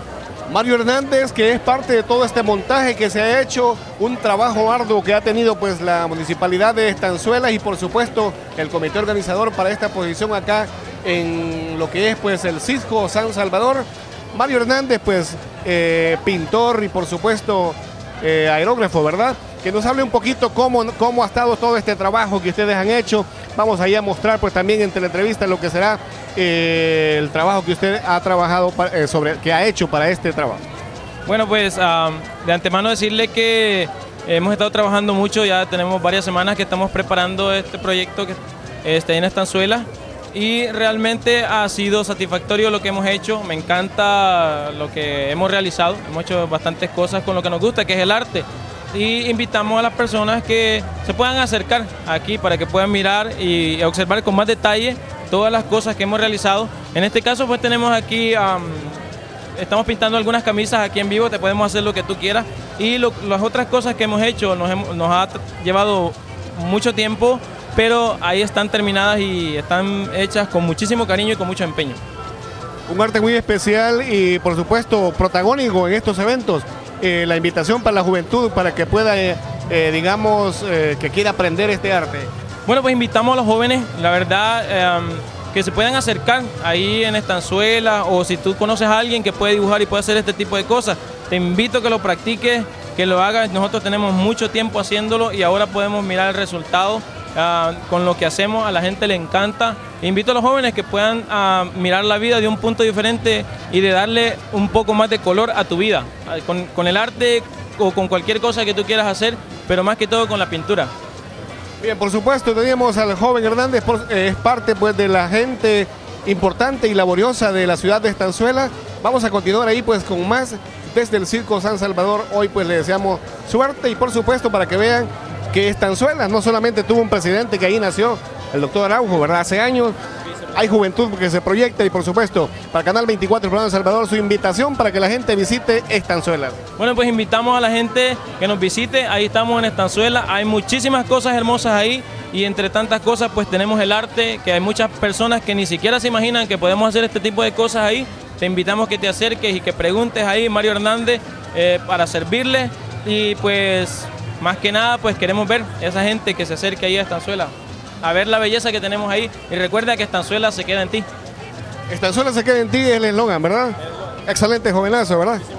Mario Hernández, que es parte de todo este montaje que se ha hecho, un trabajo arduo que ha tenido pues la municipalidad de Estanzuelas y por supuesto el comité organizador para esta posición acá en lo que es pues el Cisco San Salvador. Mario Hernández, pues eh, pintor y por supuesto eh, aerógrafo, ¿verdad? Que nos hable un poquito cómo, cómo ha estado todo este trabajo que ustedes han hecho. Vamos ahí a mostrar pues también entre la entrevista lo que será eh, el trabajo que usted ha trabajado eh, sobre, que ha hecho para este trabajo. Bueno, pues de antemano decirle que hemos estado trabajando mucho, ya tenemos varias semanas que estamos preparando este proyecto que está en Estanzuela y realmente ha sido satisfactorio lo que hemos hecho, me encanta lo que hemos realizado, hemos hecho bastantes cosas con lo que nos gusta, que es el arte. Y invitamos a las personas que se puedan acercar aquí para que puedan mirar y observar con más detalle todas las cosas que hemos realizado. En este caso pues tenemos aquí, estamos pintando algunas camisas aquí en vivo, te podemos hacer lo que tú quieras. Y las otras cosas que hemos hecho nos, ha llevado mucho tiempo pero ahí están terminadas y están hechas con muchísimo cariño y con mucho empeño. Un arte muy especial y por supuesto protagónico en estos eventos. Eh, la invitación para la juventud para que pueda, eh, eh, digamos, que quiera aprender este arte. Bueno, pues invitamos a los jóvenes, la verdad, em, que se puedan acercar ahí en Estanzuela o si tú conoces a alguien que puede dibujar y puede hacer este tipo de cosas, te invito a que lo practiques, que lo hagas. Nosotros tenemos mucho tiempo haciéndolo y ahora podemos mirar el resultado Ah, con lo que hacemos, a la gente le encanta. Invito a los jóvenes que puedan ah, mirar la vida de un punto diferente y de darle un poco más de color a tu vida, ah, con, el arte o con cualquier cosa que tú quieras hacer, pero más que todo con la pintura. Bien, por supuesto, teníamos al joven Hernández, eh, es parte pues de la gente importante y laboriosa de la ciudad de Estanzuela. Vamos a continuar ahí pues con más desde el Circo San Salvador. Hoy pues le deseamos suerte y por supuesto para que vean que Estanzuela no solamente tuvo un presidente que ahí nació, el doctor Araujo, ¿verdad? Hace años. Hay juventud que se proyecta y por supuesto para Canal 24 Programa de Salvador su invitación para que la gente visite Estanzuela. Bueno, pues invitamos a la gente que nos visite, ahí estamos en Estanzuela, hay muchísimas cosas hermosas ahí y entre tantas cosas pues tenemos el arte, que hay muchas personas que ni siquiera se imaginan que podemos hacer este tipo de cosas ahí. Te invitamos que te acerques y que preguntes ahí, Mario Hernández, eh, para servirle y pues más que nada, pues queremos ver esa gente que se acerque ahí a Estanzuela, a ver la belleza que tenemos ahí. Y recuerda que Estanzuela se queda en ti. Estanzuela se queda en ti es el eslogan, ¿verdad? Excelente, jovenazo, ¿verdad?